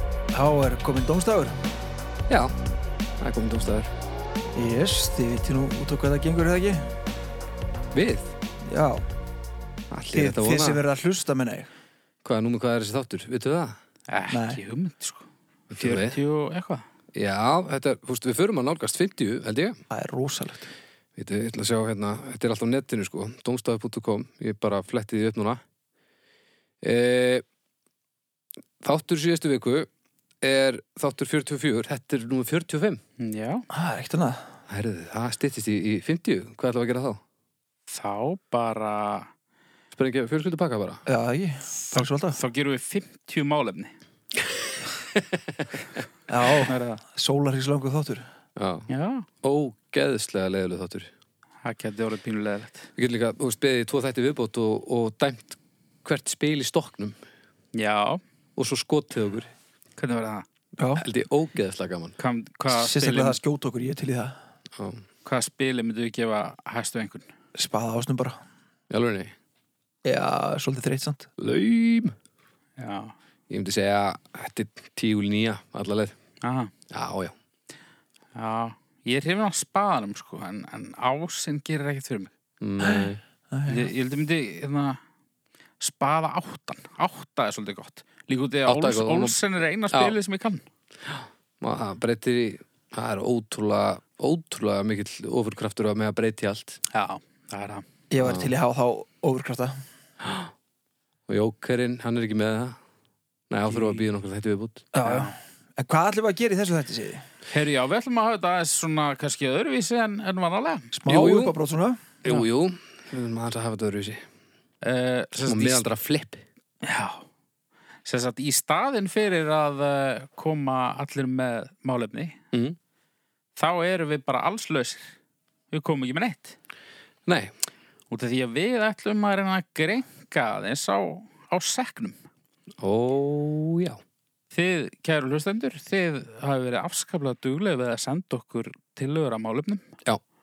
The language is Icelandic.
Þá er komin dómstafur. Já, það er komin tómstæður. Yes, þið viti nú út á hvað það gengur, eða ekki? Við? Já, Allir þið, þetta þið vona. sem verða að hlusta með neg. Hvað, númer hvað er þessi þáttur? Vittu það? Nei. Ekki hugmynd, sko. um Vittu það? 40 og eitthvað. Já, þetta, fúst, við förum að nálgast 50, held ég. Það er rosalegt. Vittu, ég ætla að sjá hérna, þetta er alltaf á netinu, sko. Dómstafur.com, ég bara fletti því upp núna. E, þáttur síðustu viku er þáttur 44, þetta er númer 45. Já, Það er eitt annað. Herðu, það styttist í, í 50, hvað ætla að gera þá? þá bara... Sprengja fjölskyldu pakka bara. Já, það ekki. Takk svo alltaf. Þá gerum við 50 málefni. Já, Það er það. sólarhís langu þáttur. Já, Já, ógeðslega leiðileg þáttur. það getur orðið pínulegilegt. Við getum líka, þú veist, beðið í tvo þætti viðbót og, og dæmt hvert spil í stokknum Já, og svo skotið okkur. hvernig verður það? Já. Held ég ógeðslega gaman. Hvað, hvað, spili, Sérstaklega það skjóta okkur, ég er til í það. Já, hvað spili myndu við gefa hæstu einhvern? Spaða ásnum bara. ég alveg nei. Já, svolítið þreytt samt. Laum! Já, Ég myndi segja að þetta er tíu úr nýja allarleið. aha, Já, já. já. Ég er hrifin á spaðanum, sko, en, en ásinn gerir ekkert fyrir mig. Nei. Ég, ég heldur myndi, hérna, spaða áttan. Átta er svolítið gott. Líka út í að Átta er Óls, gott, hún- Ólsen er eina Já. spilið sem ég kann. Ma- Það breytir í, það er ótrúlega, ótrúlega mikill ofurkraftur að með að breyti allt. Já, það er það. Ég var til í að hafa þá ofurkrafta. Og Jókerinn, hann er ekki með það. Nei, þá þurfum við að býða nokkur þetta viðbót. Já, já. En hvað ætlum við að gera í þessu þætti, séði? Herri, já, við ætlum að hafa þetta aðeins svona kannski öðruvísi en, en vanalega. Smá Jú, jú. uppabrót svona. Jú, jú. Við viljum aðeins að hafa þetta öðruvísi. Uh, Og miðaldra flipp. Já. Sem sagt, í staðin fyrir að uh, koma allir með málefni, Mm. þá erum við bara allslausir. Við komum ekki með neitt. Nei, Út af því að við ætlum að reyna að grenga aðeins á, á seknum. Ó, já. Þið, kæru hlustendur, þið hafi verið afskaplega duglega við að senda okkur tilögur að málefnum. Já.